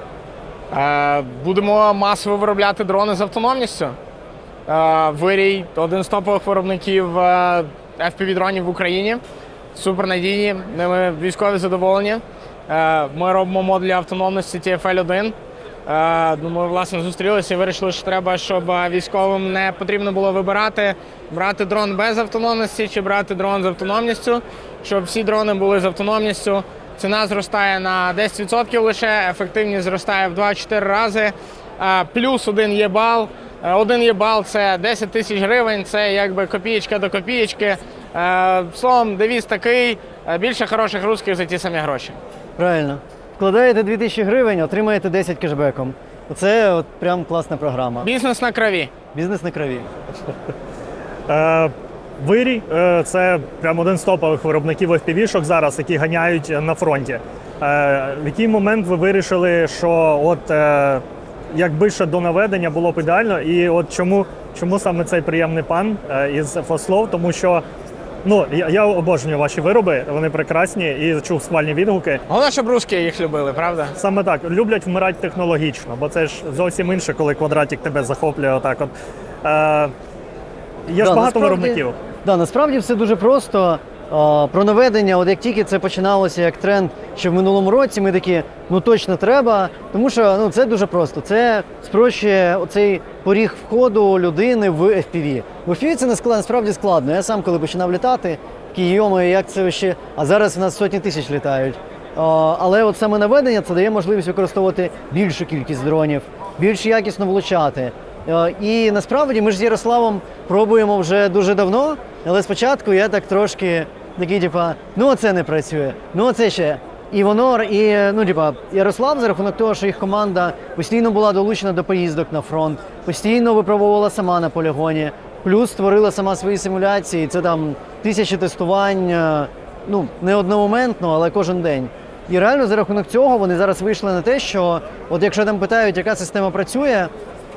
Е, Будемо масово виробляти дрони з автономністю. Е, Вирій один з топових виробників е, FPV-дронів в Україні. Супернадійні, ними військові задоволені. Е, Ми робимо модулі автономності TFL-1. Е, ну, Ми власне зустрілися і вирішили, що треба, щоб е, військовим не потрібно було вибирати, брати дрон без автономності чи брати дрон з автономністю, щоб всі дрони були з автономністю. Ціна зростає на 10% лише, ефективність зростає в 2-4 рази. Е, Плюс один є бал. Е, Один є бал це 10 тисяч гривень, це якби копієчка до копієчки. Е, Словом, девіз такий: е, більше хороших русських за ті самі гроші. Правильно. Вкладаєте 2000 гривень, отримаєте 10 кешбеком. Оце от прям класна програма. Бізнес на крові. Бізнес на крові. Е, Вирій е, це прямо один з топових виробників FPV-шок зараз, які ганяють на фронті. Е, В який момент ви вирішили, що от е, якби ще до наведення було б ідеально, і от чому, чому саме цей приємний пан е, із Фослов? Тому що ну я, я обожнюю ваші вироби, вони прекрасні і чув схвальні відгуки. Головне, щоб русські їх любили, правда? Саме так люблять вмирати технологічно, бо це ж зовсім інше, коли квадратик тебе захоплює. Отак, от е, є ж Да, багато насправді- виробників. Да, насправді все дуже просто. Про наведення, от як тільки це починалося як тренд ще в минулому році, ми такі, ну точно треба, тому що ну це дуже просто. Це спрощує оцей поріг входу людини в FPV. В FPV це насправді складно. Я сам, коли починав літати, такий як це ще. А зараз в нас сотні тисяч літають. Але от саме наведення це дає можливість використовувати більшу кількість дронів, більш якісно влучати. І насправді ми ж з Ярославом пробуємо вже дуже давно, але спочатку я так трошки такий, типа, ну це не працює, ну це ще. І воно і ну, типа, Ярослав за рахунок того, що їх команда постійно була долучена до поїздок на фронт, постійно випробовувала сама на полігоні, плюс створила сама свої симуляції. Це там тисячі тестувань, е, ну не одномоментно, але кожен день. І реально за рахунок цього вони зараз вийшли на те, що от якщо там питають, яка система працює,